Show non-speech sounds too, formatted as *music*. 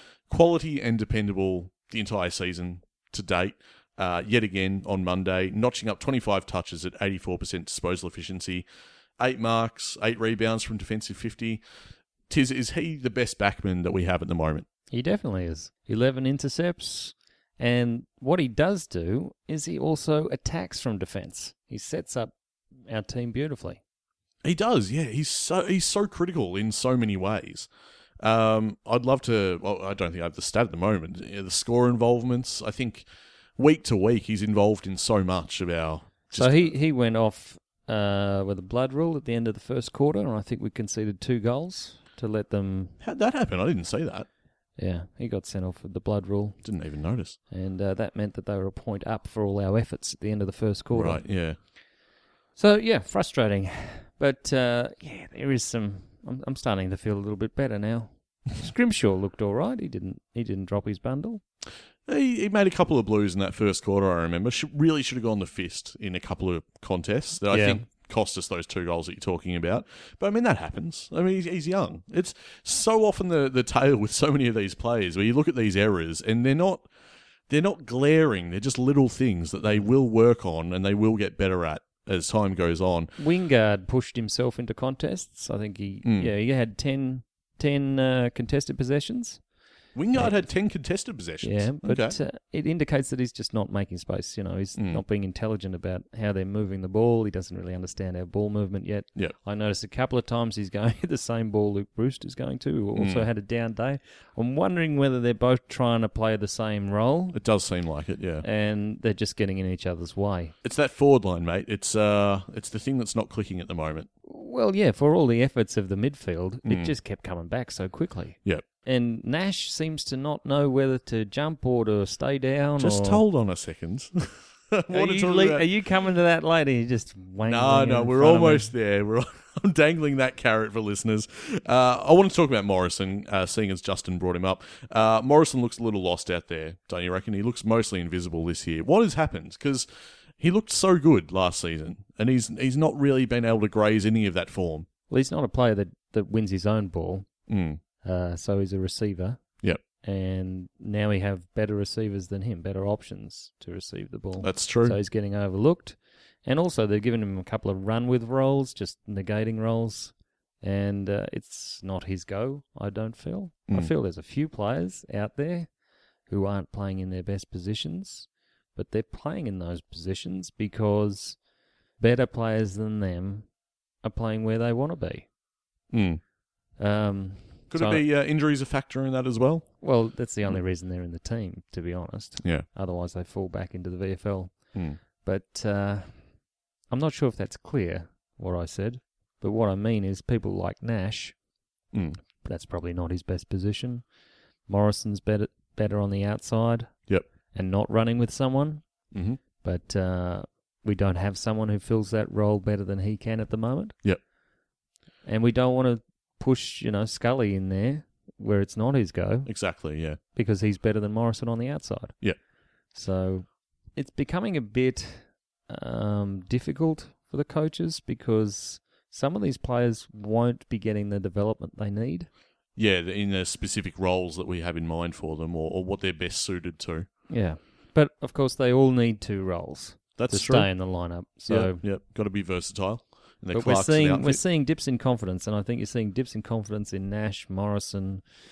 Quality and dependable the entire season to date. Uh, yet again on Monday, notching up 25 touches at 84% disposal efficiency, eight marks, eight rebounds from defensive 50. Tis is he the best backman that we have at the moment? He definitely is. 11 intercepts. And what he does do is he also attacks from defence. He sets up our team beautifully. He does, yeah. He's so he's so critical in so many ways. Um, I'd love to. Well, I don't think I have the stat at the moment. Yeah, the score involvements. I think week to week he's involved in so much of our. so he, he went off uh, with a blood rule at the end of the first quarter, and I think we conceded two goals to let them. How'd that happen? I didn't see that. Yeah, he got sent off with the blood rule, Didn't even notice. and uh, that meant that they were a point up for all our efforts at the end of the first quarter. Right. Yeah. So yeah, frustrating, but uh, yeah, there is some. I'm, I'm starting to feel a little bit better now. Scrimshaw looked all right. He didn't. He didn't drop his bundle. He, he made a couple of blues in that first quarter. I remember. Should, really should have gone the fist in a couple of contests that I Yeah. think cost us those two goals that you're talking about. But I mean that happens. I mean he's, he's young. It's so often the the tale with so many of these players where you look at these errors and they're not they're not glaring. They're just little things that they will work on and they will get better at as time goes on. Wingard pushed himself into contests. I think he. Hmm. Yeah, he had 10, 10 uh, contested possessions. Wingard had ten contested possessions. Yeah, but okay. Hmm. uh, it indicates that he's just not making space. You know, he's not being intelligent about how they're moving the ball. He doesn't really understand our ball movement yet. Yeah. I noticed a couple of times he's going *laughs* the same ball Luke Brewster's going to, who Hmm. also had a down day. I'm wondering whether they're both trying to play the same role it does seem like it. Yeah. and they're just getting in each other's way. It's that forward line, mate. It's uh it's the thing that's not clicking at the moment. Well, yeah, for all the efforts of the midfield, Hmm. it just kept coming back so quickly. Yeah. And Nash seems to not know whether to jump or to stay down. Just or... hold on a second. *laughs* What Are you, le- are you coming to that later? You just wang No, wang no, in we're front of me. almost there. We're *laughs* I'm dangling that carrot for listeners. Uh, I want to talk about Morrison, uh, seeing as Justin brought him up. Uh, Morrison looks a little lost out there, don't you reckon? He looks mostly invisible this year. What has happened? Because he looked so good last season, and he's he's not really been able to graze any of that form. Well, he's not a player that, that wins his own ball, Mm. uh, so he's a receiver. Yep. And now we have better receivers than him, better options to receive the ball. That's true. So he's getting overlooked. And also, they've given him a couple of run with roles, just negating roles. And uh, it's not his go, I don't feel. Hmm. I feel there's a few players out there who aren't playing in their best positions, but they're playing in those positions because better players than them are playing where they want to be. Mm. Um, Could so- it be uh, injuries a factor in that as well? Well, that's the Mm. only reason they're in the team, to be honest. Yeah. Otherwise, they fall back into the VFL. Hmm. But uh, I'm not sure if that's clear what I said. But what I mean is, people like Nash. Hmm. That's probably not his best position. Morrison's better better on the outside Yep. and not running with someone. Mm-hmm. But uh, we don't have someone who fills that role better than he can at the moment. Yep. And we don't want to push, you know, Scully in there where it's not his go Exactly. Yeah. because he's better than Morrison on the outside. Yeah. So it's becoming a bit um, difficult for the coaches because some of these players won't be getting the development they need. Yeah, in the specific roles that we have in mind for them, or, or what they're best suited to. Yeah. But of course, they all need two roles That's to true. stay in the lineup. So, yep, yep. got to be versatile. And but we're seeing we're seeing dips in *laughs* confidence, and I think you're seeing dips in confidence in Nash, Morrison,